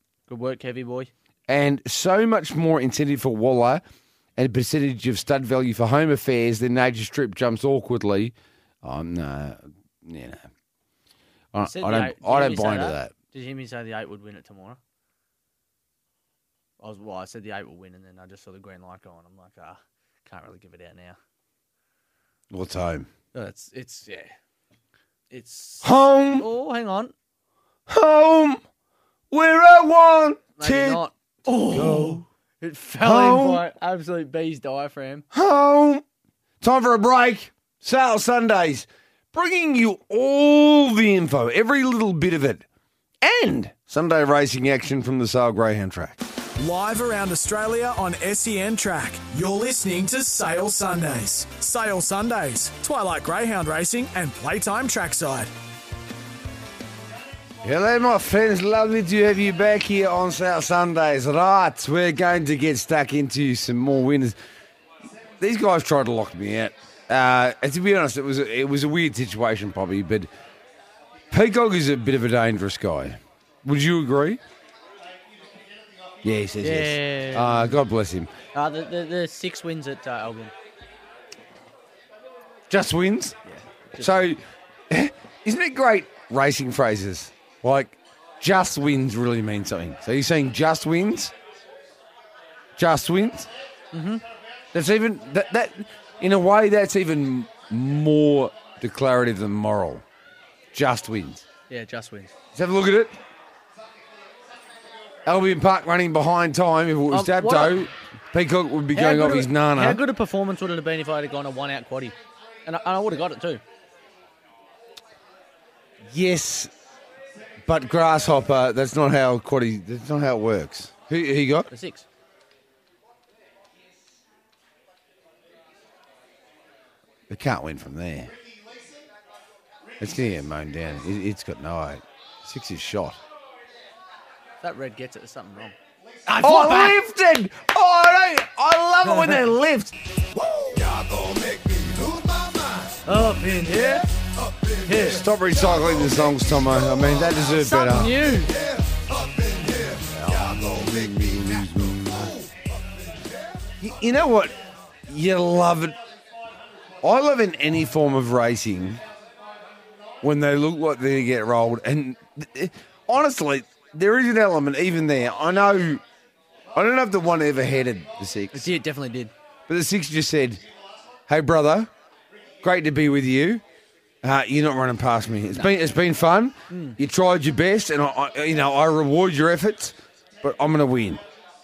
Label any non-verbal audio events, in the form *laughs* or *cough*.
Good work, Kevy boy. and so much more incentive for Waller, and percentage of stud value for Home Affairs. Then Nature Strip jumps awkwardly. I'm uh, you know, I, I Said don't, the I eight- did you hear don't me buy say into that. Did you hear me say the eight would win it tomorrow? I was well. I said the eight will win, and then I just saw the green light go on. I'm like, ah, can't really give it out now. What's home? It's it's yeah, it's Home. Oh, hang on, Home, where I want maybe to not. Oh, go. it fell Home. in by absolute bee's diaphragm. home. Time for a break. Sale Sundays, bringing you all the info, every little bit of it, and Sunday racing action from the Sale Greyhound track. Live around Australia on SEN Track, you're listening to Sale Sundays. Sale Sundays, Twilight Greyhound Racing and Playtime Trackside. Hello, my friends. Lovely to have you back here on South Sundays. Right, we're going to get stuck into some more winners. These guys tried to lock me out. Uh, and to be honest, it was a, it was a weird situation, Poppy. But Peacock is a bit of a dangerous guy. Would you agree? Yes, yes, yes. Yeah. Uh, God bless him. Uh, the, the, the six wins at uh, Albion. Just wins. so, *laughs* isn't it great racing phrases like "just wins" really mean something? So you're saying "just wins," "just wins." Mm-hmm. That's even that that in a way that's even more declarative than moral. Just wins. Yeah, just wins. Let's have a look at it. Albion Park running behind time. If it was Um, what Dabdo, a- Peacock would be How going good off a- his nana. How good a performance would it have been if I had gone a one out quaddy? And I, and I would have got it too. Yes, but grasshopper. That's not how quaddy. That's not how it works. Who who you got? The six. It can't win from there. It's going to get mown down. It, it's got no eight. Six is shot. If that red gets it, there's something wrong. oh, lifted! Oh, I, don't- I love it when they lift. Up in here. Stop recycling the songs, Tomo. I mean, they deserve better. Something new. Y- You know what? You love it. I love in any form of racing when they look like they get rolled. And th- honestly, there is an element even there. I know. I don't know if the one ever headed the six. It did, definitely did. But the six just said, "Hey, brother, great to be with you. Uh, you're not running past me. It's been it's been fun. Mm. You tried your best, and I, I you know I reward your efforts, but I'm going to win.